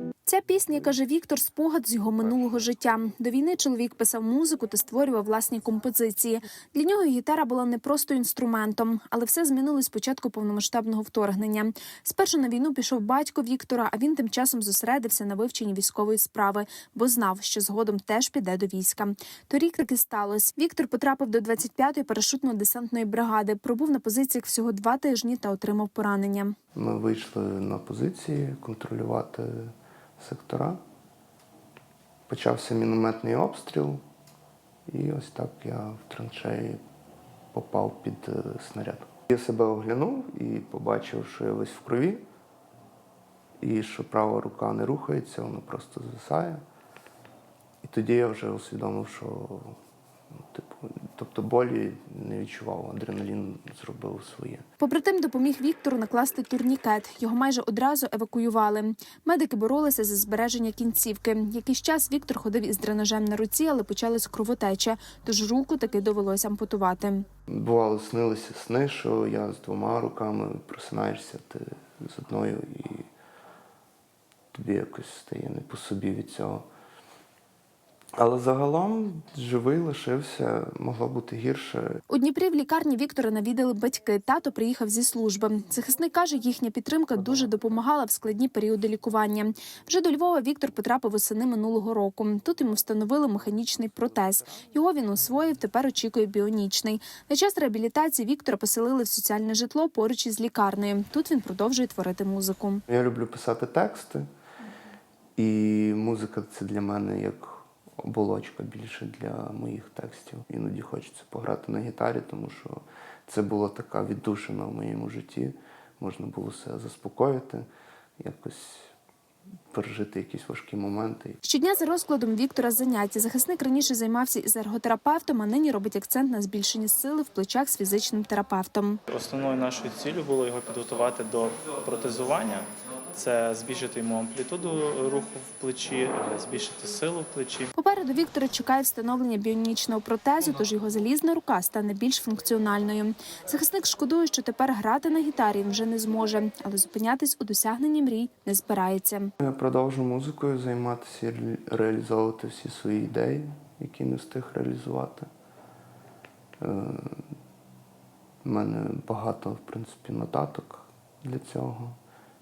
Ця пісня, каже Віктор, спогад з його минулого життя. До війни чоловік писав музику та створював власні композиції. Для нього гітара була не просто інструментом, але все змінилось початку повномасштабного вторгнення. Спершу на війну пішов батько Віктора, а він тим часом зосередився на вивченні військової справи, бо знав, що згодом теж піде до війська. Торік таки сталося. Віктор потрапив до 25-ї парашутно-десантної бригади. Пробув на позиціях всього два тижні та отримав поранення. Ми вийшли на позиції контролювати сектора. Почався мінометний обстріл, і ось так я в траншеї попав під е, снаряд. Я себе оглянув і побачив, що я весь в крові, і що права рука не рухається, вона просто звисає. І тоді я вже усвідомив, що ну, тобто болі не відчував, адреналін зробив своє. Побратим допоміг Віктору накласти турнікет. Його майже одразу евакуювали. Медики боролися за збереження кінцівки. Якийсь час Віктор ходив із дренажем на руці, але почалась кровотеча, тож руку таки довелося ампутувати. Бувало, снилися сни, що я з двома руками просинаєшся ти з одною і тобі якось стає не по собі від цього. Але загалом живий лишився, могло бути гірше. У Дніпрі в лікарні Віктора навідали батьки. Тато приїхав зі служби. Захисник каже, їхня підтримка дуже допомагала в складні періоди лікування. Вже до Львова Віктор потрапив восени минулого року. Тут йому встановили механічний протез. Його він освоїв. Тепер очікує біонічний. На час реабілітації Віктора поселили в соціальне житло поруч із лікарнею. Тут він продовжує творити музику. Я люблю писати тексти, і музика це для мене як оболочка більше для моїх текстів. Іноді хочеться пограти на гітарі, тому що це була така віддушина в моєму житті. Можна було себе заспокоїти, якось пережити якісь важкі моменти. Щодня за розкладом Віктора заняття. Захисник раніше займався із ерготерапевтом, а нині робить акцент на збільшенні сили в плечах з фізичним терапевтом. Основною нашою ціллю було його підготувати до протезування. Це збільшити йому амплітуду руху в плечі, е, збільшити силу в плечі. Попереду Віктора чекає встановлення біонічного протезу, тож його залізна рука стане більш функціональною. Захисник шкодує, що тепер грати на гітарі вже не зможе, але зупинятись у досягненні мрій не збирається. Я продовжу музикою займатися реалізовувати всі свої ідеї, які не встиг реалізувати. Е, У мене багато, в принципі, нотаток для цього.